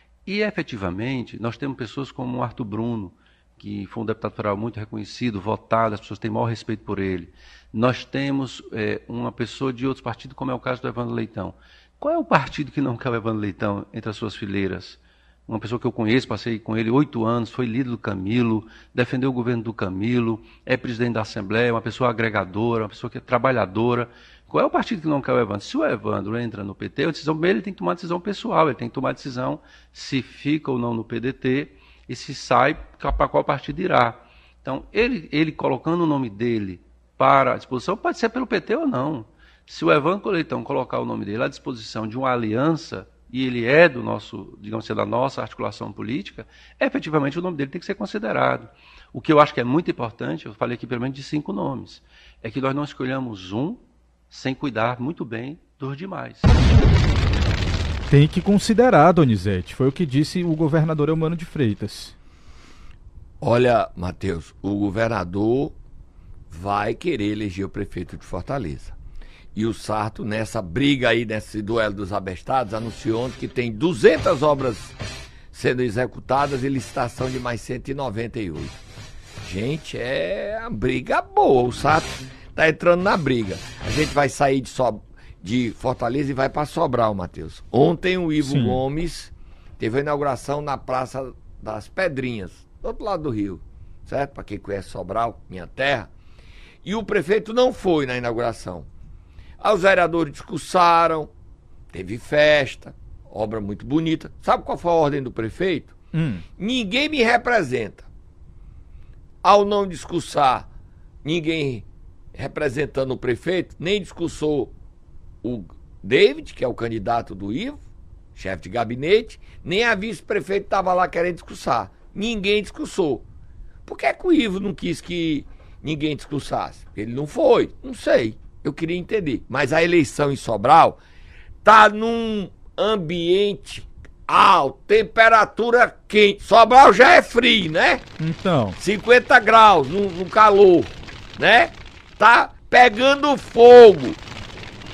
E efetivamente, nós temos pessoas como o Arthur Bruno, que foi um deputado federal muito reconhecido, votado, as pessoas têm maior respeito por ele. Nós temos eh, uma pessoa de outros partidos, como é o caso do Evandro Leitão. Qual é o partido que não quer o Evandro Leitão entre as suas fileiras? Uma pessoa que eu conheço, passei com ele oito anos, foi líder do Camilo, defendeu o governo do Camilo, é presidente da Assembleia, uma pessoa agregadora, uma pessoa que é trabalhadora. Qual é o partido que não quer o Evandro? Se o Evandro entra no PT, a decisão dele ele tem que tomar decisão pessoal, ele tem que tomar decisão se fica ou não no PDT e se sai para qual partido irá. Então, ele, ele colocando o nome dele para a disposição, pode ser pelo PT ou não. Se o Evandro Leitão colocar o nome dele à disposição de uma aliança, e ele é do nosso, digamos assim, da nossa articulação política, efetivamente o nome dele tem que ser considerado. O que eu acho que é muito importante, eu falei aqui pelo menos de cinco nomes, é que nós não escolhamos um sem cuidar muito bem dos demais. Tem que considerar, Donizete. Foi o que disse o governador Eumano de Freitas. Olha, Matheus, o governador vai querer eleger o prefeito de Fortaleza. E o Sarto, nessa briga aí, nesse duelo dos abestados, anunciou ontem que tem 200 obras sendo executadas e licitação de mais 198. Gente, é uma briga boa. O Sarto tá entrando na briga. A gente vai sair de, Sob- de Fortaleza e vai para Sobral, Matheus. Ontem o Ivo Sim. Gomes teve a inauguração na Praça das Pedrinhas, do outro lado do rio, certo? Para quem conhece Sobral, minha terra. E o prefeito não foi na inauguração. Aí os vereadores discursaram, teve festa, obra muito bonita. Sabe qual foi a ordem do prefeito? Hum, Ninguém me representa. Ao não discursar ninguém representando o prefeito, nem discursou o David, que é o candidato do Ivo, chefe de gabinete, nem a vice-prefeito estava lá querendo discursar. Ninguém discursou. Por que, é que o Ivo não quis que ninguém discursasse? Ele não foi. Não sei. Eu queria entender. Mas a eleição em Sobral tá num ambiente alto, temperatura quente. Sobral já é frio, né? então, 50 graus no, no calor, né? Tá pegando fogo.